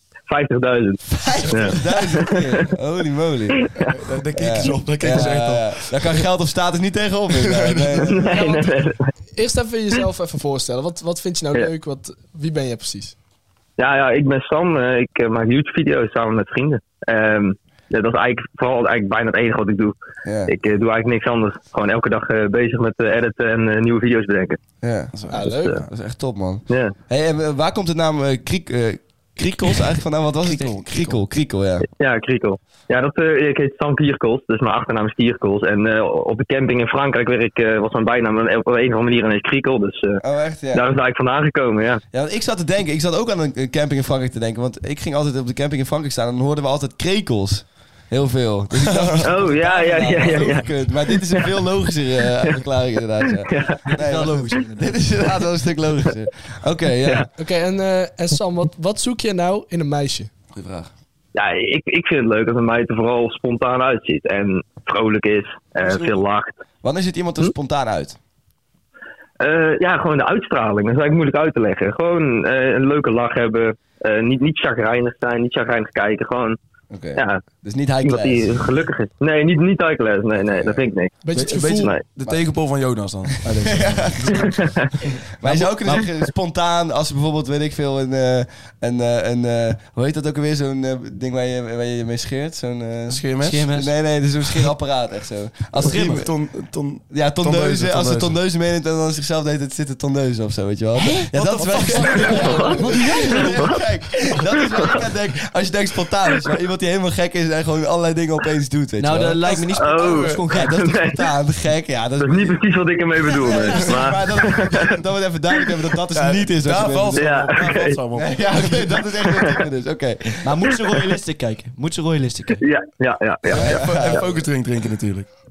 50.000. 50.000 keer. Holy moly. Daar Ja. Ja, ja, ja. Daar kan geld of status niet tegenop. inderdaad. Nee, nee. Nee, nee, nee. Eerst even jezelf even voorstellen. Wat, wat vind je nou Ja. leuk? Wat, wie ben je precies? Ja, ja, ik ben Sam. eh, ik eh, maak YouTube-video's samen met vrienden. Ehm, ja, dat is eigenlijk vooral eigenlijk bijna het enige wat ik doe. Ja, Ik eh, doe eigenlijk niks anders. Gewoon elke dag eh, bezig met eh, editen en eh, nieuwe video's bedenken. ja. Ja, Ah, dus, eh, leuk. Dat is echt top, man. Ja. Hey, en eh, waar komt de naam eh Kriek, eh, Kriekels eigenlijk vandaan? Wat was het? Kriekel, Kriekel, ja. Ja, Kriekel. Ja, dat, eh, ik heet Sam Kierkels, dus mijn achternaam is Kierkels. En eh, op de camping in Frankrijk werk, ik, eh, was mijn bijnaam op een of andere manier ineens Kriekel. Dus eh, Oh, echt? Ja. daar is het eigenlijk vandaan gekomen, ja. ja, want ik zat te denken. Ik zat ook aan een eh, camping in Frankrijk te denken. Want ik ging altijd op de camping in Frankrijk staan en dan hoorden we altijd krekels. Heel veel. Dus ik dacht, Oh, ja, ja, ja, ja. ja. kut. Maar dit is eh, een veel logischere eh, verklaring inderdaad. Ja. Dit is wel logischer. Dit is inderdaad wel een stuk logischer. Oké, ja. Oké, en, eh, en Sam, wat, wat zoek je nou in een meisje? Goeie vraag. Ja, ik, ik vind het leuk dat een meid er vooral spontaan uitziet. En vrolijk is, eh, veel lacht. Wanneer zit iemand er spontaan uit? Eh, ja, gewoon de uitstraling. Dat is eigenlijk moeilijk uit te leggen. Gewoon eh, een leuke lach hebben. Eh, niet, niet chagrijnig zijn, niet chagrijnig kijken. Gewoon, Oké. ja, Dus niet high iemand class. die gelukkig is. Nee, niet, niet high-class. Nee, nee, dat vind ik niks. Beetje het Een beetje gevoel. Nee. de tegenpool van Jonas dan. Ah, deze. Maar je zou ook kunnen zeggen, spontaan, als je bijvoorbeeld, weet ik veel, een, eh, een, eh, een eh, hoe heet dat ook alweer, zo'n eh, ding waar je, waar je je mee scheert? Zo'n eh, Scheermes? Scheermes. Nee, nee, dus zo'n scheerapparaat, echt zo. Als er iemand- Ton, ton, ja, tondeuzen, Tondeuzen, als ze tondeuzen. tondeuzen meeneemt en dan zichzelf deed, het zitten tondeuzen of zo, weet je wel. Ja, dat is wel... Ja, kijk, dat is wat ik aan denk, als je denkt spontaan, is, maar iemand die helemaal gek is en gewoon allerlei dingen opeens doet, weet Nou, je wel. dat lijkt me niet Oh. spontaan. Dat is gewoon Ja, gek. dat is toch Nee. spontaan, gek, ja. Dat is, Dat is niet precies wat ik ermee bedoel. nee. maar, Maar, dat, dat, dat we het even duidelijk hebben dat dat dus niet is. wat je Daar bent. valt ze Ja, allemaal op. Daar oké. valt ze allemaal op. Nee, Ja, oké, dat is echt wat ik ben dus. Oké. Maar moet ze royalistisch kijken? Moet ze royalistisch kijken? ja, ja, ja, ja. En fo- En focusdrink drinken natuurlijk.